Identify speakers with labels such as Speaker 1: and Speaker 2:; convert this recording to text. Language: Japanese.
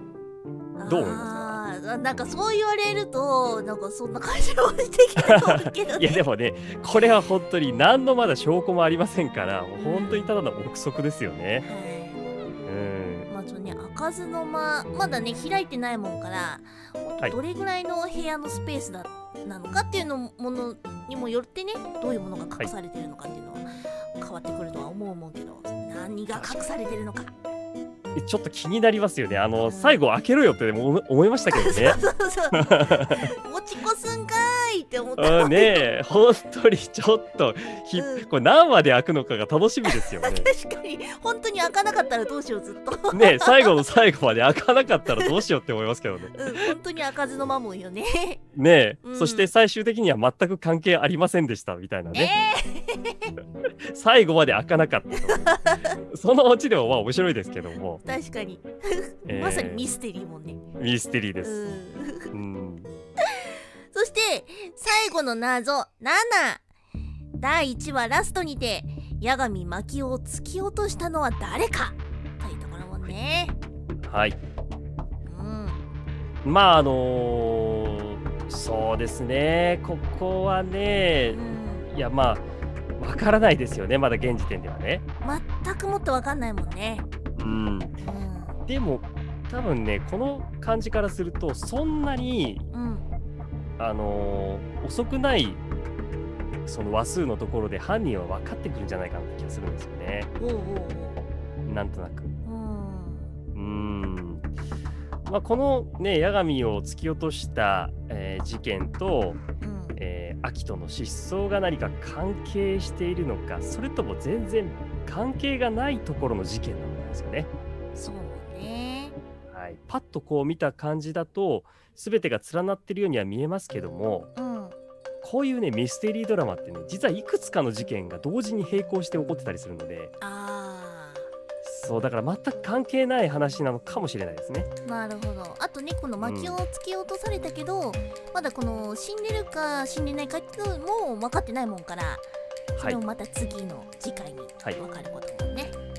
Speaker 1: どう思います
Speaker 2: か？なんかそう言われるとなんかそんな感じもしてきてるけどね。
Speaker 1: いやでもねこれは本当に何のまだ証拠もありませんから本当にただの憶測ですよね。うん。
Speaker 2: はいまあそうね開かずの間まだね開いてないもんからどれぐらいの部屋のスペースだなのかっていうのものにもよってねどういうものが隠されてるのかっていうのは変わってくるとは思う思うけど何が隠されてるのか。
Speaker 1: えちょっと気になりますよね。あの最後開けろよって思思いましたけどね。
Speaker 2: そうそうそう 持ち越すいって思った。
Speaker 1: うんねえ。本当にちょっとひ、
Speaker 2: うん。
Speaker 1: これ何話で開くのかが楽しみですよね。
Speaker 2: 確かに。本当に開かなかったらどうしようずっと。
Speaker 1: ねえ最後の最後まで開かなかったらどうしようって思いますけどね。
Speaker 2: うん本当に開かずの間もんよね。
Speaker 1: ねえ、
Speaker 2: うん。
Speaker 1: そして最終的には全く関係ありませんでしたみたいな
Speaker 2: え
Speaker 1: ね。最後まで開かなかったと。そのオチでもまあ面白いですけども、
Speaker 2: ー、確かに、
Speaker 1: えー。
Speaker 2: まさにミステリーもんね。
Speaker 1: ミステリーです。
Speaker 2: うん。
Speaker 1: うん、
Speaker 2: そして最後の謎7第1話ラストにて八神巻を突き落としたのは誰かというところもね
Speaker 1: はい。
Speaker 2: うん
Speaker 1: まああのーそうですね。ここは
Speaker 2: う
Speaker 1: ね、
Speaker 2: ん
Speaker 1: いやまあわからないですよね。まだ現時点ではね。
Speaker 2: 全くもってわかんないもんね
Speaker 1: うん。
Speaker 2: うん
Speaker 1: でも多分ねこの感じからするとそんなに
Speaker 2: うん
Speaker 1: あのー遅くないその話数のところで犯人は分かってくるんじゃないかなって気がするんですよね。
Speaker 2: おうおうおう
Speaker 1: なんとなく。
Speaker 2: うん。
Speaker 1: まあ、このね八神を突き落とした、えー事件と、
Speaker 2: うん
Speaker 1: えー、秋人の失踪が何か関係しているのかそれとも全然関係がないところの事件なのかですよね。
Speaker 2: そうね
Speaker 1: はい、パッとこう見た感じだと全てが連なってるようには見えますけども
Speaker 2: うん
Speaker 1: こういうねミステリードラマってね実はいくつかの事件が同時に並行して起こってたりするので
Speaker 2: あ
Speaker 1: そうだから全く関係ない話なのかもしれないですね。
Speaker 2: ーなるほど。あとねこの薪を突き落とされたけど、まだこの死んでるか死んでないかっていうのも分かってないもんからそ
Speaker 1: はい。
Speaker 2: れをまた次の次回に
Speaker 1: はい。
Speaker 2: 分かることもね、